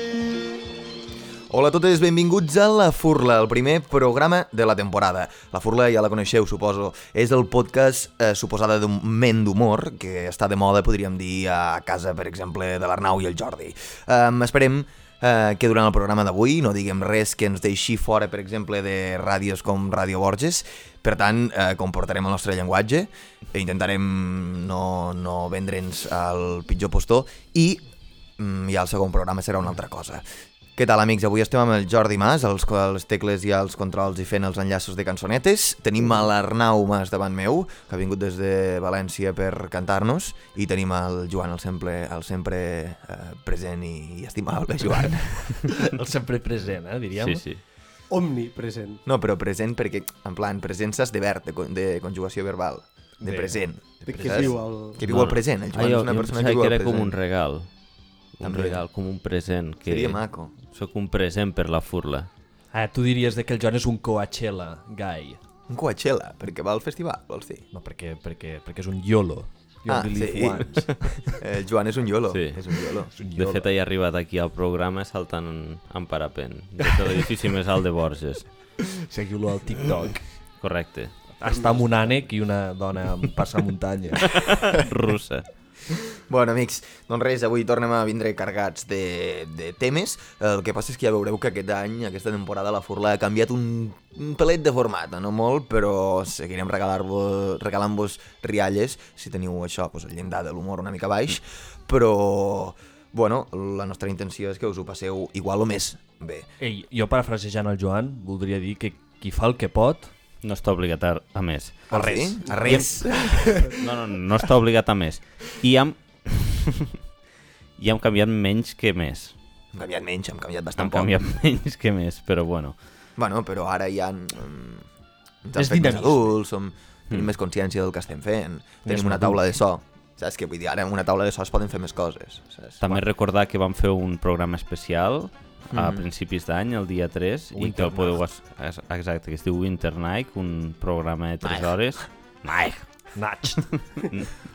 Hola a totes, benvinguts a La Furla, el primer programa de la temporada. La Furla ja la coneixeu, suposo. És el podcast eh, suposada d'un ment d'humor que està de moda, podríem dir, a casa, per exemple, de l'Arnau i el Jordi. Um, esperem eh, que durant el programa d'avui no diguem res que ens deixi fora, per exemple, de ràdios com Ràdio Borges. Per tant, eh, comportarem el nostre llenguatge, e intentarem no, no vendre'ns al pitjor postor i mm, ja el segon programa serà una altra cosa. Què tal, amics? Avui estem amb el Jordi Mas, els, els tecles i els controls i fent els enllaços de cançonetes. Tenim a l'Arnau Mas davant meu, que ha vingut des de València per cantar-nos, i tenim el Joan, el sempre, el sempre eh, present i, i estimable Joan. El sempre present, eh, diríem. Sí, sí. omnipresent. No, però present perquè, en plan, present s'has de verd, de, con- de conjugació verbal, de Bé. present. De Saps? què viu el... Que viu No, al present, el Ah, Joan jo, és una jo persona pensava que viu que al era present. com un regal. Un També. regal, com un present. Que Seria maco. Soc un present per la furla. Ah, tu diries de que el Joan és un Coachella guy. Un Coachella, perquè va al festival, vols dir? No, perquè, perquè, perquè és un YOLO. You Ah, only live sí. once. El Joan és un iolo. Sí. És un iolo. És un De YOLO. fet, he arribat aquí al programa saltant en, en parapent. Des de l'edifici més alt de Borges. Seguiu-lo al TikTok. Correcte. Està amb un ànec i una dona amb passamuntanya. Russa. Bueno, amics, doncs res, avui tornem a vindre cargats de, de temes. El que passa és que ja veureu que aquest any, aquesta temporada, la Furla ha canviat un, un pelet de format, no molt, però seguirem regalar-vos- regalant-vos rialles, si teniu això, doncs, el llindar de l'humor una mica baix, però, bueno, la nostra intenció és que us ho passeu igual o més bé. Ei, jo parafrasejant el Joan, voldria dir que qui fa el que pot... No està obligat a, a més. A res. A res. No, no, no està obligat a més. I hem... I hem canviat menys que més. Hem canviat menys, hem canviat Hem bastant poc. canviat menys que més, però bueno. Bueno, però ara ja mm, ens És hem fet més dinamisme. adults, som, Mm. tenim més consciència del que estem fent, tenim una taula de so. Saps què vull dir? Ara amb una taula de so es poden fer més coses. Saps? També recordar que vam fer un programa especial a Mhm. principis d'any, el dia 3, i que el Winter podeu... es- es- Exacte, que es diu Winter Night, un programa de 3 Night. hores. Night. Natx.